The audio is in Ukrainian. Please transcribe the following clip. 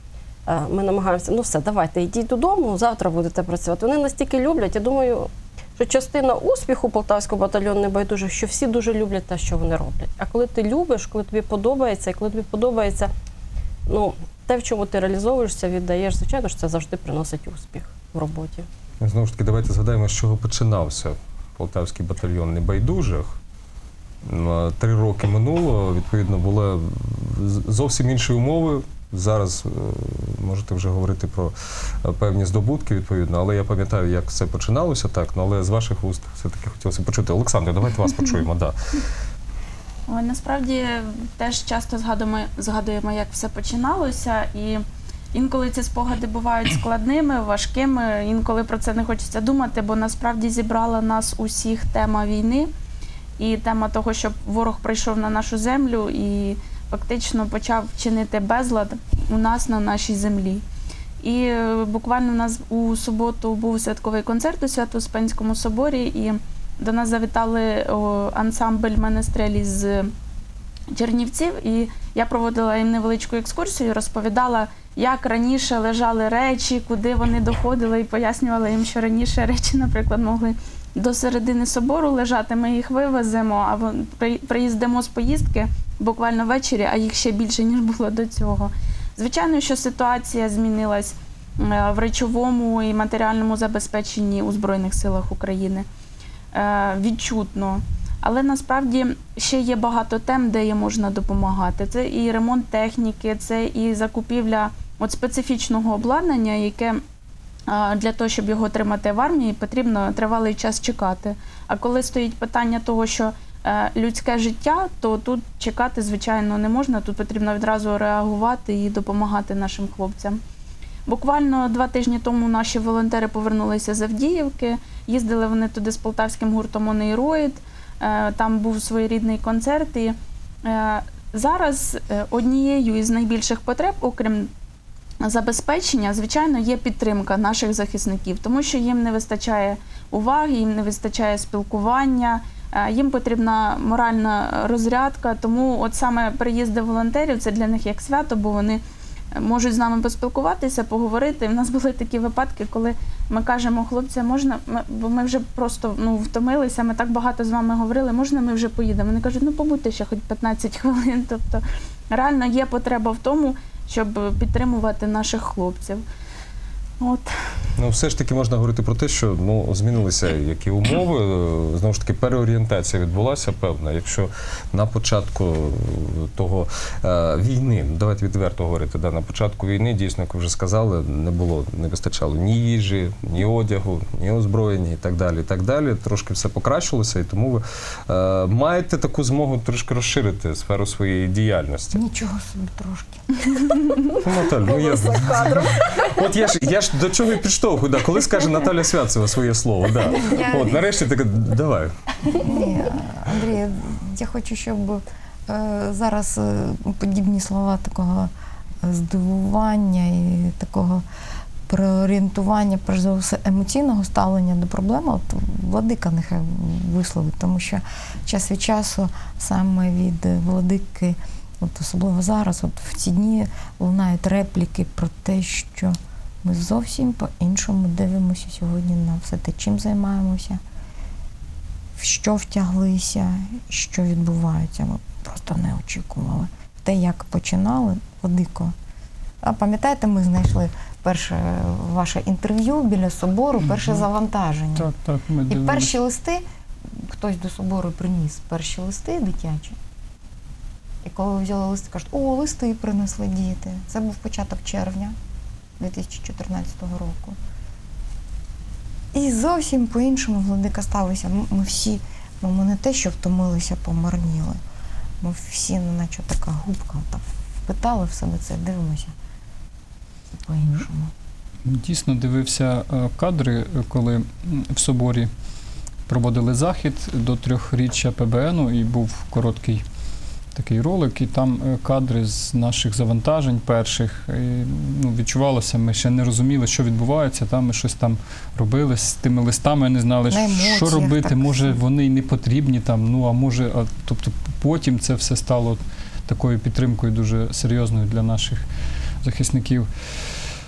Е, Ми намагаємося, ну все, давайте, йдіть додому, завтра будете працювати. Вони настільки люблять. Я думаю, що частина успіху полтавського батальйону небайдужих, що всі дуже люблять те, що вони роблять. А коли ти любиш, коли тобі подобається, і коли тобі подобається, ну те, в чому ти реалізовуєшся, віддаєш, звичайно ж, це завжди приносить успіх в роботі. Знову ж таки, давайте згадаємо, з чого починався полтавський батальйон небайдужих. Ну, Три роки минуло, відповідно, були зовсім інші умови. Зараз е, можете вже говорити про е, певні здобутки, відповідно, але я пам'ятаю, як все починалося, так, ну, але з ваших вуст все-таки хотілося почути. Олександр, давайте вас почуємо. Ой, насправді теж часто згадуємо, згадуємо, як все починалося, і інколи ці спогади бувають складними, важкими. Інколи про це не хочеться думати, бо насправді зібрала нас усіх тема війни і тема того, щоб ворог прийшов на нашу землю і фактично почав чинити безлад у нас на нашій землі. І е, буквально у нас у суботу був святковий концерт у Свято-Успенському соборі, і до нас завітали ансамбль менестрелі з Чернівців, і я проводила їм невеличку екскурсію, розповідала, як раніше лежали речі, куди вони доходили, і пояснювала їм, що раніше речі, наприклад, могли до середини собору лежати. Ми їх вивеземо, а при- приїздимо з поїздки буквально ввечері, а їх ще більше ніж було до цього. Звичайно, що ситуація змінилась е, в речовому і матеріальному забезпеченні у Збройних силах України е, відчутно. Але насправді ще є багато тем, де є можна допомагати. Це і ремонт техніки, це і закупівля от специфічного обладнання, яке е, для того, щоб його отримати в армії, потрібно тривалий час чекати. А коли стоїть питання того, що людське життя, то тут чекати, звичайно, не можна. Тут потрібно відразу реагувати і допомагати нашим хлопцям. Буквально два тижні тому наші волонтери повернулися з Авдіївки. Їздили вони туди з полтавським гуртом Онейроїд. Е, Там був своєрідний концерт. І е, зараз е, однією із найбільших потреб, окрім забезпечення, звичайно, є підтримка наших захисників, тому що їм не вистачає уваги, їм не вистачає спілкування. Е, Їм потрібна моральна розрядка, тому от саме приїзди волонтерів це для них як свято, бо вони е, можуть з нами поспілкуватися, поговорити. У нас були такі випадки, коли ми кажемо, хлопці, можна, бо ми вже просто ну, втомилися, ми так багато з вами говорили, можна ми вже поїдемо? Вони кажуть, ну побудьте ще хоч 15 хвилин. Тобто реально є потреба в тому, щоб підтримувати наших хлопців. От. Ну, все ж таки можна говорити про те, що ну змінилися які умови. е, Знову ж таки, переорієнтація відбулася певна. Якщо на початку е, того е, війни, давайте відверто говорити, да, на початку війни дійсно, як ви вже сказали, не було, не вистачало ні їжі, ні одягу, ні озброєння і так далі. І так далі. Трошки все покращилося, і тому ви е, маєте таку змогу трошки розширити сферу своєї діяльності. Нічого собі трошки. Наталь, ну я от я ж я ж до чого і підштовхую, да, коли скаже Наталя Святцева своє слово. Да. Я- От нарешті таке, давай. Ні, Андрій, я хочу, щоб е, зараз е, подібні слова такого здивування і такого переорієнтування, перш за все, емоційного ставлення до проблеми, от владика нехай висловить, тому що час від часу саме від владики, от особливо зараз, от в ці дні лунають репліки про те, що ми зовсім по-іншому дивимося сьогодні на все те, чим займаємося в що втяглися, що відбувається. Ми просто не очікували. Те, як починали, Владико. А пам'ятаєте, ми знайшли перше ваше інтерв'ю біля собору, перше завантаження. Так, так, ми І перші листи, хтось до собору приніс перші листи дитячі. І коли ви взяли листи, кажуть, о, листи принесли діти. Це був початок червня 2014 року. І зовсім по-іншому владика ставився. Ми всі, ну ми не те, що втомилися, помарніли. Ми всі, ну, наче така губка, так впитали в себе це, дивимося по-іншому. Дійсно дивився е, кадри, коли в соборі проводили захід до трьохріччя ПБНу, і був короткий такий ролик, і там е, кадри з наших завантажень перших. І, ну, відчувалося, ми ще не розуміли, що відбувається. Там ми щось там робили з тими листами, не знали, На що робити. так. Може, вони й не потрібні там. Ну а може, а, тобто потім це все стало такою підтримкою дуже серйозною для наших захисників.